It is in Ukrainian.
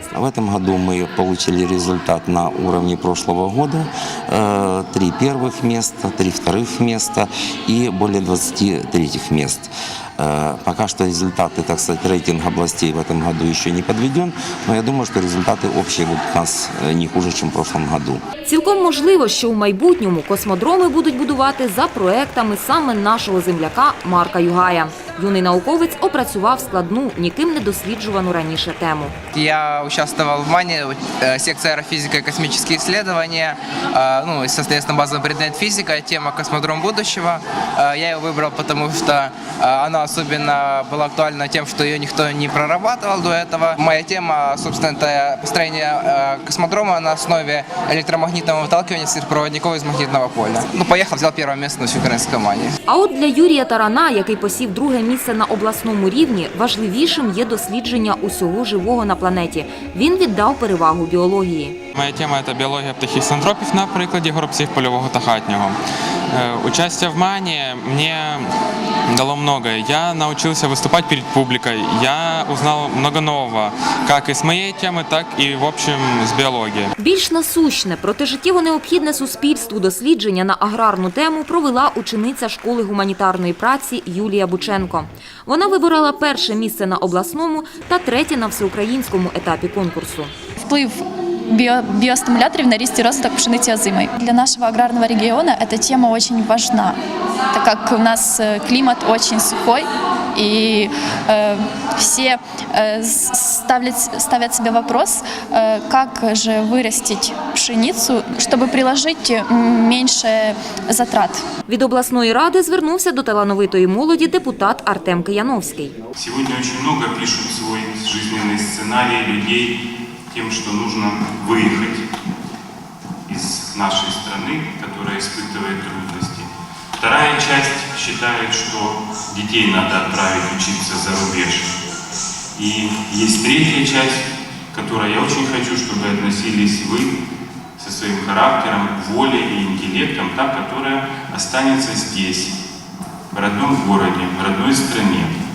В этом году мы получили результат на уровне прошлого года. Э, три первых места, три вторых места и более 20 третьих мест. Э, пока что результаты, так сказать, рейтинг областей в этом году еще не подведен, но я думаю, что результаты общие будут у нас э, не хуже, чем в прошлом году. Цілком можливо, що у майбутньому космодроми будуть будувати за проектами саме нашого земляка Марка Югая. Юний науковець опрацював складну, ніким не досліджувану раніше тему. Я участвовал в МАНе, е, секция аэрофизика и космические исследования, ну, соответственно, базовый предмет физика, тема «Космодром будущего». Я ее выбрал, потому что она особенно була актуальна тем, что ее никто не прорабатывал до этого. Моя тема, собственно, это построение космодрома на основе электромагнитного выталкивания сверхпроводников из магнитного поля. Ну, поехал, взял первое место на всю украинской команде. А от для Юрія Тарана, який посів друге місце на обласному рівні, важливішим є дослідження усього живого на планеті. Він віддав перевагу біології. Моя тема це біологія птахів сантропів на прикладі горобців польового та хатнього. Е, Участие в МАНі мені дало многое. Я научился выступать перед публикой. Я узнал много нового, как и с моей темы, так и в общем с биологии. Більш насущне, проте життєво необхідне суспільству дослідження на аграрну тему провела учениця школи гуманітарної праці Юлія Бученко. Вона виборола перше місце на обласному та третє на всеукраїнському етапі конкурсу. вплив био биостимуляторов на ристе розвиток пшеницы озимой. Для нашего аграрного региона эта тема очень важна, так как у нас э, климат очень сухой, и э, все э, ставлят, ставят себе вопрос, э, как же вырастить пшеницу, чтобы приложить э, меньше затрат. Від обласної ради звернувся до талановитої молоді депутат Артем Кияновський. Сьогодні дуже багато пишуть свої життєві сценарії людей, тем, что нужно выехать из нашей страны, которая испытывает трудности. Вторая часть считает, что детей надо отправить учиться за рубеж. И есть третья часть, к которой я очень хочу, чтобы относились вы со своим характером, волей и интеллектом, та, которая останется здесь, в родном городе, в родной стране